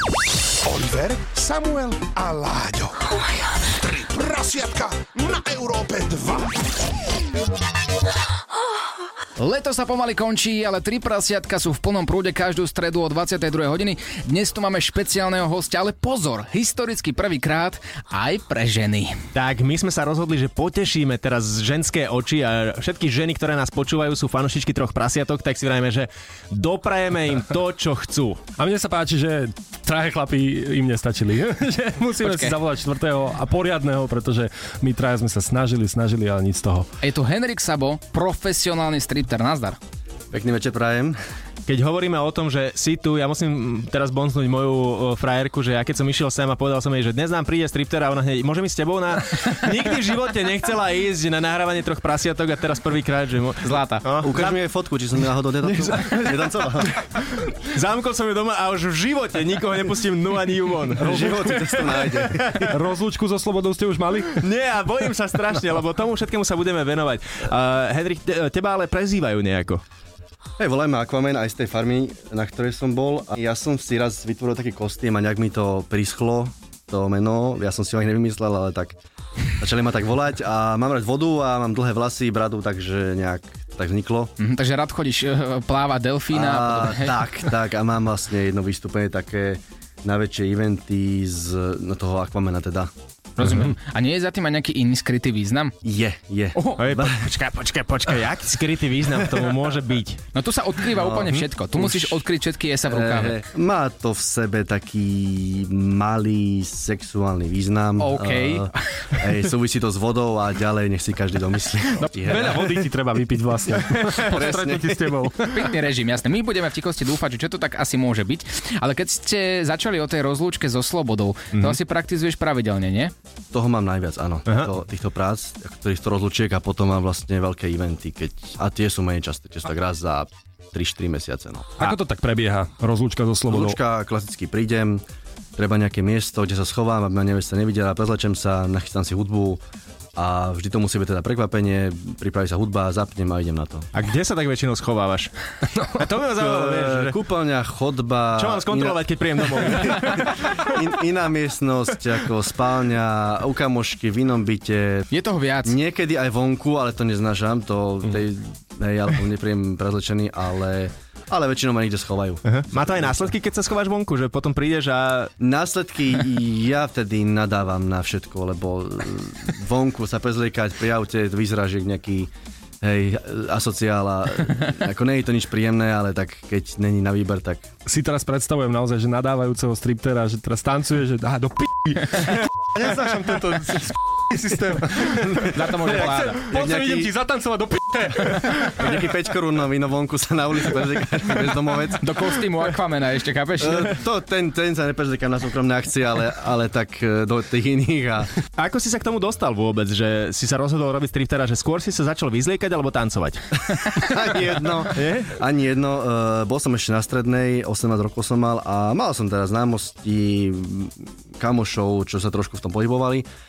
Oliver, Samuel a Láďo. Tri prasiatka na Európe 2. Leto sa pomaly končí, ale tri prasiatka sú v plnom prúde každú stredu o 22. hodiny. Dnes tu máme špeciálneho hostia, ale pozor, historicky prvýkrát aj pre ženy. Tak, my sme sa rozhodli, že potešíme teraz ženské oči a všetky ženy, ktoré nás počúvajú, sú fanúšičky troch prasiatok, tak si vrajme, že doprajeme im to, čo chcú. A mne sa páči, že traje chlapí im nestačili. Musíme Počkej. si zavolať čtvrtého a poriadného, pretože my traja sme sa snažili, snažili, ale nič z toho. Je tu Henrik Sabo, profesionálny street Peter, nazdar. Pekný večer prajem. Keď hovoríme o tom, že si tu, ja musím teraz boncnúť moju frajerku, že ja keď som išiel sem a povedal som jej, že dnes nám príde stripter a ona hneď, môžem ísť s tebou na... Nikdy v živote nechcela ísť na nahrávanie troch prasiatok a teraz prvýkrát, že... Mo... Zlata. No, Ukáž tam... mi jej fotku, či som náhodou netancoval. Zámkol som ju doma a už v živote nikoho nepustím nu ani ju von. V živote to nájde. Rozlúčku so slobodou ste už mali? Nie, a bojím sa strašne, lebo tomu všetkému sa budeme venovať. Uh, Henrik, te, teba ale prezývajú nejako. Hej, volaj ma Aquaman aj z tej farmy, na ktorej som bol. A ja som si raz vytvoril taký kostým a nejak mi to prischlo, to meno. Ja som si ho ani nevymyslel, ale tak začali ma tak volať. A mám rád vodu a mám dlhé vlasy, bradu, takže nejak tak vzniklo. Mm, takže rád chodíš uh, plávať delfína. A, a tak, tak a mám vlastne jedno vystúpenie také najväčšie eventy z no toho Aquamana teda. Rozumiem. A nie je za tým aj nejaký iný skrytý význam? Je, je. Oh, Hej, počkaj, počkaj, počkaj, jak skrytý význam tomu môže byť? No tu sa odkrýva no, úplne všetko. Tu už... musíš odkryť všetky jesa v Eh, rukáve. E, má to v sebe taký malý sexuálny význam. OK. Uh, e, súvisí to s vodou a ďalej nech si každý domyslí. No, yeah. Veľa vody ti treba vypiť vlastne. po stretnutí s tebou. Pitný režim, jasne. My budeme v tikosti dúfať, že čo to tak asi môže byť. Ale keď ste začali o tej rozlúčke so slobodou, mm-hmm. to asi praktizuješ pravidelne, nie? Toho mám najviac, áno. To, týchto prác, týchto rozlučiek a potom mám vlastne veľké eventy, keď, a tie sú menej časté, tie sú tak raz za 3-4 mesiace. No. Ako to tak prebieha, rozlúčka so slobodou? Rozlúčka, klasicky prídem, treba nejaké miesto, kde sa schovám, aby ma nevesta nevidela, prezlečem sa, nachystám si hudbu, a vždy to musí byť teda prekvapenie, pripraví sa hudba, zapnem a idem na to. A kde sa tak väčšinou schovávaš? No, a to by ma zaujímalo, že... Kúpeľňa, chodba... Čo mám skontrolovať, iná... keď príjem domov? In, iná miestnosť ako spálňa, u kamošky, v inom byte. Je toho viac. Niekedy aj vonku, ale to neznášam, to mm. tej, hej, alebo nepríjem prezlečený, ale ale väčšinou ma niekde schovajú. Aha. Má to aj následky, keď sa schováš vonku, že potom prídeš a... Následky ja vtedy nadávam na všetko, lebo mm, vonku sa prezliekať pri aute vyzerá, že nejaký hej, asociála. Ako nie je to nič príjemné, ale tak keď není na výber, tak... Si teraz predstavujem naozaj, že nadávajúceho striptera, že teraz tancuje, že aha, do p***. Neznášam tento systém. Za to môže vláda. Poď nejaký... idem ti zatancovať do p***. nejaký 5 korún na víno vonku sa na ulici prezlikáš bezdomovec. Do kostýmu Aquamena ešte, kapeš? Uh, to, ten, ten sa neprezlikám na súkromné akcie, ale, ale tak e, do tých iných. A... a ako si sa k tomu dostal vôbec, že si sa rozhodol robiť striptera, že skôr si sa začal vyzliekať alebo tancovať? ani jedno. Je? Ani jedno. Uh, bol som ešte na strednej, 18 rokov som mal a mal som teraz známosti kamošov, čo sa trošku v tom pohybovali.